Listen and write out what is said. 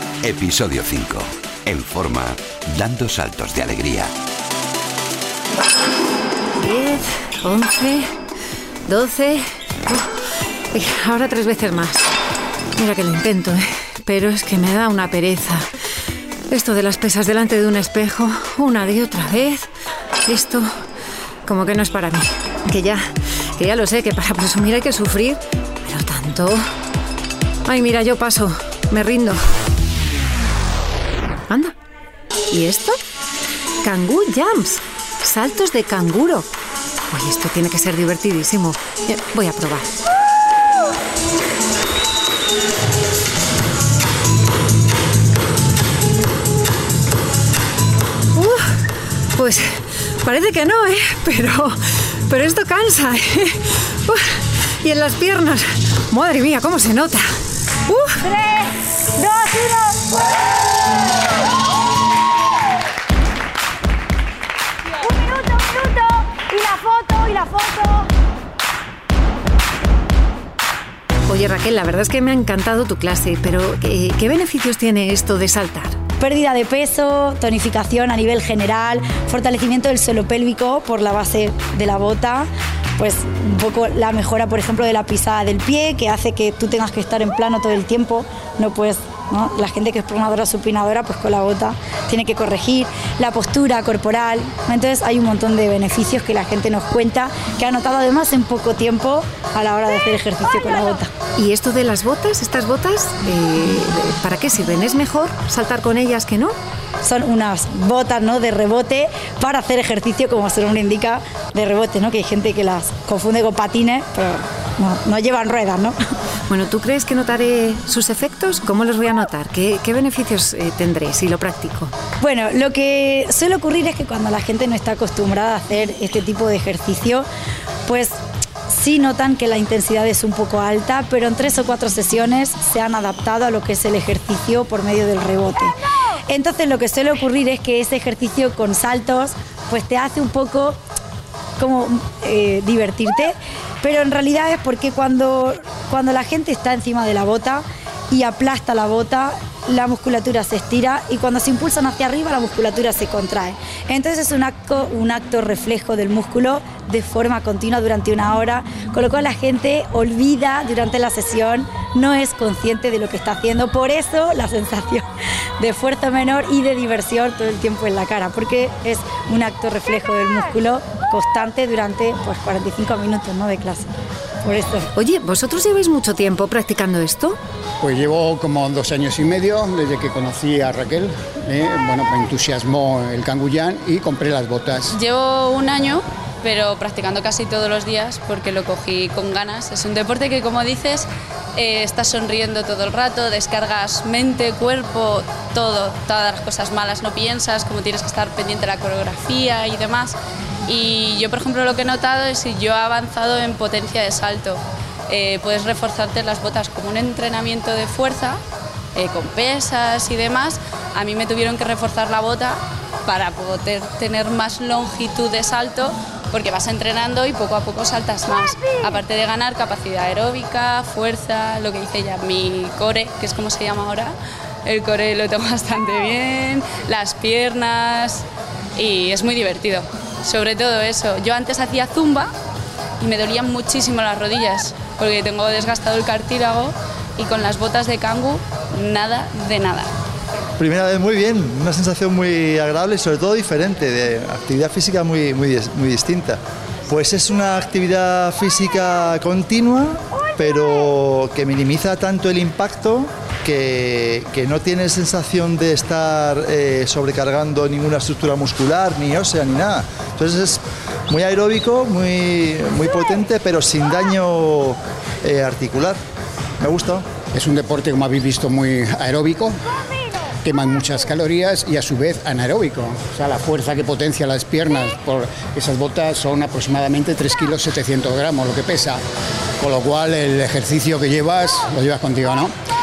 Episodio 5. En forma, dando saltos de alegría. 10, 11, 12. Uy, ahora tres veces más. Mira que lo intento, ¿eh? pero es que me da una pereza. Esto de las pesas delante de un espejo, una y otra vez. Esto, como que no es para mí. Que ya, que ya lo sé, que para presumir hay que sufrir. Pero tanto. Ay, mira, yo paso. Me rindo. Anda. ¿Y esto? Kangoo Jumps. Saltos de canguro. Uy, esto tiene que ser divertidísimo. Eh, Voy a probar. Pues parece que no, ¿eh? Pero, pero esto cansa, ¿eh? Y en las piernas. Madre mía, cómo se nota. Uf. ¡Tres, dos, uno! Un minuto, un minuto. Y la foto, y la foto. Oye Raquel, la verdad es que me ha encantado tu clase, pero eh, ¿qué beneficios tiene esto de saltar? Pérdida de peso, tonificación a nivel general, fortalecimiento del suelo pélvico por la base de la bota, pues un poco la mejora, por ejemplo, de la pisada del pie, que hace que tú tengas que estar en plano todo el tiempo, no puedes, ¿no? La gente que es pronadora o supinadora, pues con la bota tiene que corregir, la postura corporal, entonces hay un montón de beneficios que la gente nos cuenta, que ha notado además en poco tiempo a la hora de hacer ejercicio con la bota. ¿Y esto de las botas, estas botas, eh, para qué sirven? ¿Es mejor saltar con ellas que no? Son unas botas ¿no? de rebote para hacer ejercicio, como su nombre indica, de rebote, ¿no? que hay gente que las confunde con patines, pero no, no llevan ruedas, ¿no? Bueno, ¿tú crees que notaré sus efectos? ¿Cómo los voy a notar? ¿Qué, qué beneficios eh, tendré si lo practico? Bueno, lo que suele ocurrir es que cuando la gente no está acostumbrada a hacer este tipo de ejercicio, pues sí notan que la intensidad es un poco alta, pero en tres o cuatro sesiones se han adaptado a lo que es el ejercicio por medio del rebote. Entonces lo que suele ocurrir es que ese ejercicio con saltos pues te hace un poco como eh, divertirte, pero en realidad es porque cuando, cuando la gente está encima de la bota y aplasta la bota, la musculatura se estira y cuando se impulsan hacia arriba la musculatura se contrae. Entonces es un acto, un acto reflejo del músculo de forma continua durante una hora, con lo cual la gente olvida durante la sesión, no es consciente de lo que está haciendo. Por eso la sensación de fuerza menor y de diversión todo el tiempo en la cara, porque es un acto reflejo del músculo constante durante pues, 45 minutos ¿no? de clase. Por eso. Oye, ¿vosotros lleváis mucho tiempo practicando esto? Pues llevo como dos años y medio desde que conocí a Raquel. ¿eh? Bueno, me entusiasmó el canguyán y compré las botas. Llevo un año, pero practicando casi todos los días porque lo cogí con ganas. Es un deporte que, como dices, eh, estás sonriendo todo el rato, descargas mente, cuerpo, todo, todas las cosas malas no piensas, como tienes que estar pendiente de la coreografía y demás. Y yo, por ejemplo, lo que he notado es que yo he avanzado en potencia de salto. Eh, puedes reforzarte las botas como un entrenamiento de fuerza, eh, con pesas y demás. A mí me tuvieron que reforzar la bota para poder tener más longitud de salto porque vas entrenando y poco a poco saltas más. Aparte de ganar capacidad aeróbica, fuerza, lo que dice ya mi core, que es como se llama ahora. El core lo tengo bastante bien, las piernas y es muy divertido. Sobre todo eso. Yo antes hacía zumba y me dolían muchísimo las rodillas porque tengo desgastado el cartílago y con las botas de kangu nada de nada. Primera vez muy bien, una sensación muy agradable y sobre todo diferente, de actividad física muy, muy, muy distinta. Pues es una actividad física continua, pero que minimiza tanto el impacto que, que no tienes sensación de estar eh, sobrecargando ninguna estructura muscular, ni ósea, ni nada. Entonces es muy aeróbico, muy, muy potente, pero sin daño eh, articular. Me gusta. Es un deporte, como habéis visto, muy aeróbico. Queman muchas calorías y a su vez anaeróbico. O sea, la fuerza que potencia las piernas por esas botas son aproximadamente 3 kilos 700 gramos, lo que pesa. Con lo cual el ejercicio que llevas, lo llevas contigo, ¿no?